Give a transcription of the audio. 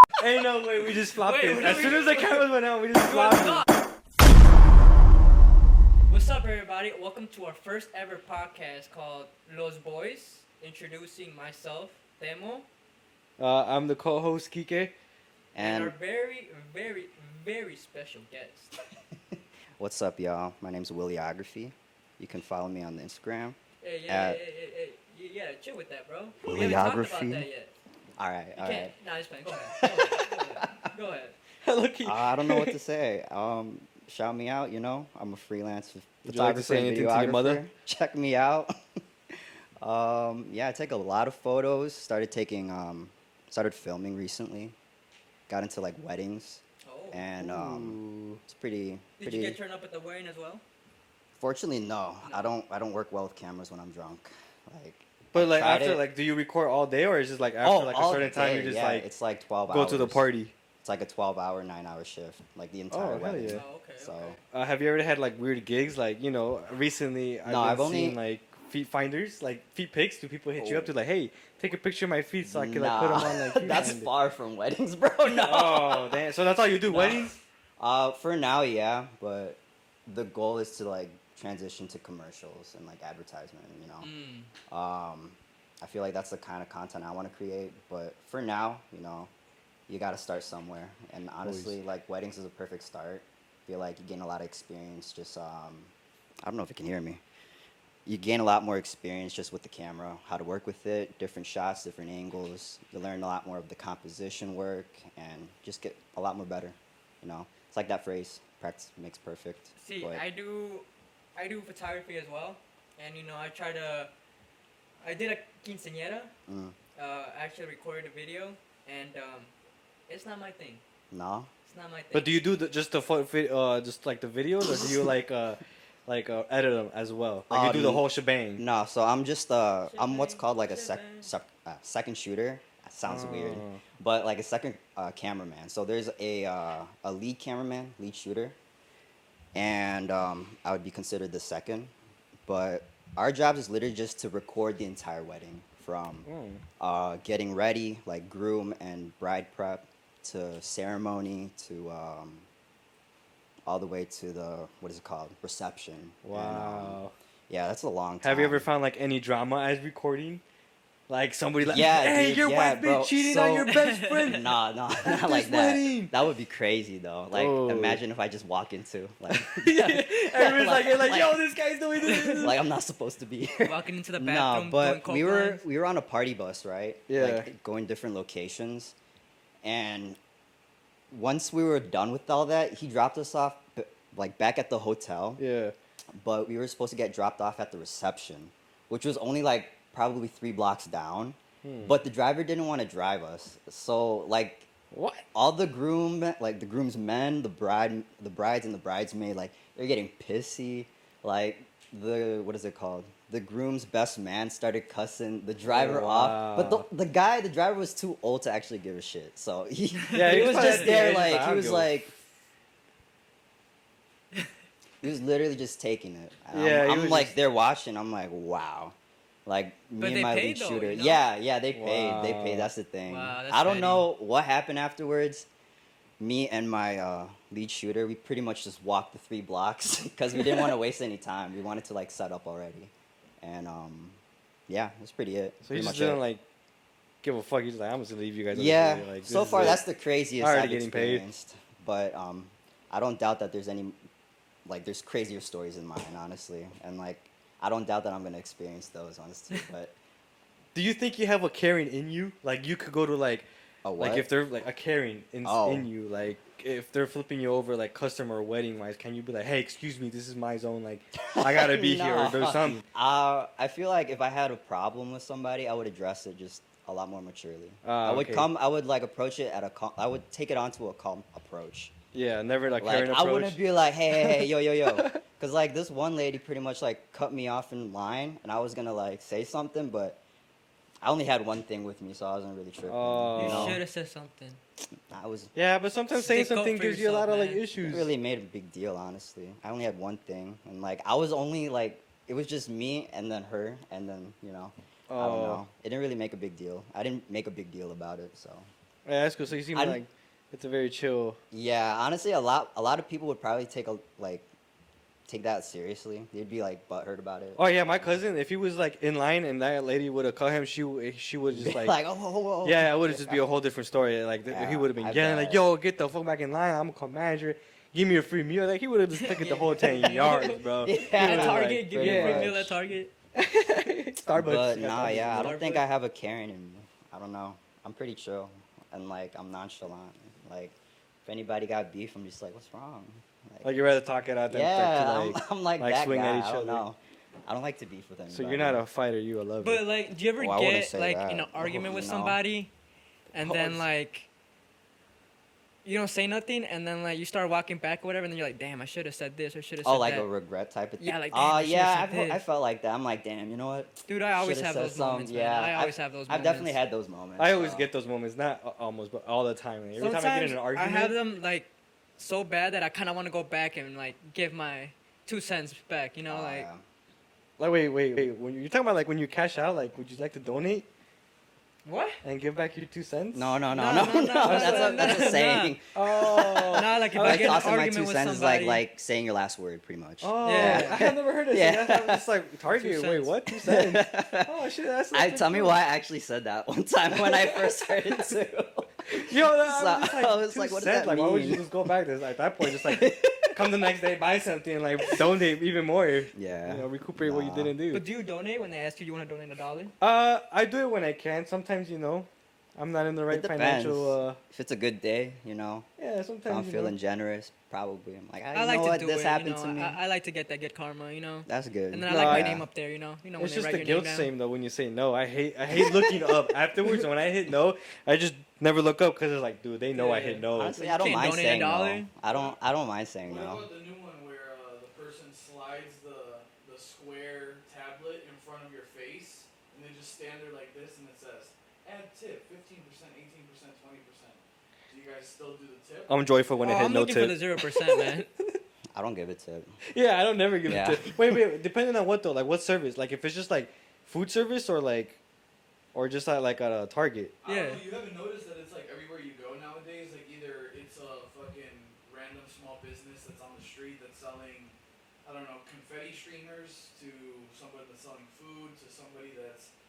Ain't no way. We just flopped Wait, it. what As do soon we- as the cameras went out, we just flopped it. What's up, everybody? Welcome to our first ever podcast called Los Boys. Introducing myself, Temo, Uh, I'm the co-host Kike. and, And our very, very, very special guest. what's up, y'all? My name's Williography. You can follow me on the Instagram. Hey, yeah, Uh, hey, hey, hey, hey, yeah, chill with that, bro. We haven't talked about Videography? that yet. All right, You all Nah, it's fine. Go ahead. Go ahead. Go ahead. Hello, Uh, I don't know what to say. Um, shout me out. You know, I'm a freelance ph- Would you like to say and anything to your mother? Check me out. um, yeah, I take a lot of photos. Started taking, um, started filming recently. Got into like weddings, Oh. and um, it's pretty, Did pretty. you get turned up at the wedding as well? Fortunately, no. No. I don't. I don't work well with cameras when I'm drunk. Like. But like after, it. like, do you record all day or is it just like after oh, like a all certain time day, you just yeah, like it's like 12 go hours. to the party? It's like a 12 hour, 9 hour shift, like the entire Oh, wedding. Yeah. Oh, okay. So, okay. Uh, have you ever had like weird gigs? Like you know, recently I've No, been I've only- seeing like feet finders, like feet pics. Do people hit you up to like, hey, take a picture of my feet so I can like put them on like. that's finder?" far from weddings, bro. No. Oh damn! So that's all you do? No. Weddings? Uh, for now, yeah, but the goal is to like transition to commercials and like advertisement. You know, Mm. um, I feel like that's the kind of content I want to create. But for now, you know, you got to start somewhere. And honestly, like weddings is a perfect start. I feel like you gain a lot of experience. Just um, I don't know if you can hear me. You gain a lot more experience just with the camera, how to work with it, different shots, different angles. You learn a lot more of the composition work and just get a lot more better. You know, it's like that phrase, practice makes perfect. See, but- I do, I do photography as well, and you know, I try to, I did a quinceañera. Mm. Uh, actually recorded a video, and um, it's not my thing. no, It's not my thing. But do you do the, just the pho- vi- uh just like the videos, or do you like uh like uh, edit them as well? Like you do the whole shebang. no. So I'm just uh, I'm what's called like a sec, sec uh, second shooter. That sounds weird. Oh. but like a second uh, cameraman. So there's a uh, a lead cameraman, lead shooter, and um, I would be considered the second. But our job is literally just to record the entire wedding from Mm. uh, getting ready, like groom and bride prep, to ceremony, to um, all the way to the what is it called reception. And, um, Wow. yeah, that's a long time. Have you ever found like any drama as recording? Like somebody like, Yeah, hey, dude, your yeah, wife been bro. cheating on your best friend. Nah, nah, not like that. wedding. That would be crazy though. Like, Oh. imagine if I just walk into like, Everyone's like, like, Like- yo, this guy's doing this. like I'm not supposed to be here. walking into the no, bathroom, doing but coke we were lines? we were on a party bus, right? Yeah. Like going different locations, and once we were done with all that, he dropped us off b- like back at the hotel. yeah. But we were supposed to get dropped off at the reception, which was only like probably three blocks down. Hmm. But the driver didn't want to drive us, so like What? all the groom like the groom's men the bride the brides and the bridesmaid like they're getting pissy. Like the what is it called? The groom's best man started cussing the driver off. But the, the guy the driver was too old to actually give a shit. So he, Yeah, he he was just there the like he was like he was literally just taking it. Yeah, i'm, he I'm like just- there watching. I'm like wow like me But and my paid lead though, shooter. you know? yeah yeah they paid. They paid. That's the thing. Wow, that's i don't petty. know what happened afterwards. Me and my uh, lead shooter we pretty much just walked the three blocks because we didn't want to waste any time. We wanted to like set up already. And um yeah that's pretty it. So pretty you just much didn't it. like give a fuck. He's just like, I'm just gonna leave you guys. over yeah. Like, so far that's the craziest Already i've getting paid. experienced. But um i don't doubt that there's any like there's crazier stories in mine honestly. And like i don't doubt that i'm gonna experience those honestly but Do you think you have a Karen in you? Like you could go to like a what? like if they're like a Karen in, Oh. in you, like if they're flipping you over like customer wedding wise, can you be like, hey, excuse me, this is my zone, like I gotta be here or do something. Uh, I feel like if I had a problem with somebody, I would address it just a lot more maturely. Ah, I would okay. come. I would like approach it at a. Cal- I would take it onto a calm approach. Yeah, never like, Like I approach. wouldn't be like, hey, hey, hey, yo, yo, yo, because like this one lady pretty much like cut me off in line, and I was gonna like say something, but I only had one thing with me, so I wasn't really tripping. Oh. You you know, should have said something. I was yeah, but sometimes saying something for gives you a lot yourself, of like man. it issues. really made a big deal, honestly. I only had one thing, and like I was only like it was just me and then her, and then you know, I don't Oh. know. It didn't really make a big deal. I didn't make a big deal about it, so. Yeah, that's cool. So you seem I'm- like it's a very chill. Yeah, honestly, a lot a lot of people would probably take a like take that seriously. They'd be like butthurt about it. Oh yeah, my cousin. If he was like in line and that lady would have caught him, she she would just like. like, oh, oh, oh, yeah, it would have just be a whole different story. Like th- he would have been I yelling like, "Yo, get the fuck back in line! I'm gonna call manager. Give me a free meal." Like he would have just took it the whole ten yards, bro. Yeah, At Target, like, give me a free meal at Target. Starbucks. But nah, yeah, I don't think I have a Karen in me. I don't know. I'm pretty chill and like I'm nonchalant. Like if anybody got beef, I'm just like, what's wrong? Like you'd rather talk it out than yeah, to, I'm, like. I'm like, like that swing guy. at each I don't other. know. I don't like to beef with anybody. So you're not a fighter. You a lover. But like, do you ever Oh, get like that. in an argument Oh, with no. somebody, and then Pause. like, you don't say nothing, and then like you start walking back or whatever, and then you're like, damn, I should have said this or should have said that. Oh, like that. a regret type of thing. Yeah, like, Oh I should've yeah, said I've, I felt like that. I'm like, damn, you know what? Dude, I always Should've have those something. moments, man. Yeah, I always I've- have those. I've definitely had those moments. I always so. get those moments, not almost, but all the time. Like, every Sometimes time I get in an argument, I have them like so bad that I kind of want to go back and like give my two cents back. You know, Oh, like yeah. like wait, wait, wait. When you're talking about like when you cash out, like would you like to donate what? and give back your two cents? No, no, no, No, no, no, no. no, That's no, a that's no, a saying. Oh. Nah, like if I I get in an tossing my two with cents is like like saying your last word, pretty much. Oh, Yeah. I've never heard of Yeah. that. I'm just like Target. Wait, cents. what? Two cents? oh shit, that's. I that's tell me why I actually said that one time when I first started it too. Yo, that, So, I was just like, I was two like, what does that like, why would you just go back? This at that point, just like come the next day, buy something, like donate even more. yeah. You know, recuperate what you didn't do. but do you donate when they ask you you want to donate a dollar? Uh, I do it when I can. Sometimes, you know, I'm not in the right financial. Uh, If it's a good day, you know, yeah, sometimes. I'm feeling know. generous, probably. I'm like, I, I you like know to what, do this it. happened you know, to me. I, I like to get that good karma. You know. That's good. And then No, I like my I- name up there, you know. You know when It's they just write the guilt same though when you say no. I hate I hate looking up afterwards. When I hit no, I just never look up because it's like, dude, they know I hit no. Honestly, I don't can't mind saying no. I don't. I don't mind saying What no. about the new one where uh, the person slides the the square tablet in front of your face and they just stand there like this and it says add tip fifteen percent, eighteen percent, twenty percent. Do you guys still do the tip? I'm joyful when oh, I hit I'm no looking for tip. the zero percent, man. I don't give a tip. Yeah, I don't never give Yeah. a tip. Wait, wait, depending on what though, like what service? Like if it's just like food service or like, or just at, like at a Target. I don't Yeah. know, you haven't noticed that it's like everywhere you go nowadays, like either it's a fucking random small business that's on the street that's selling, I don't know, confetti streamers to somebody that's selling food to somebody that's,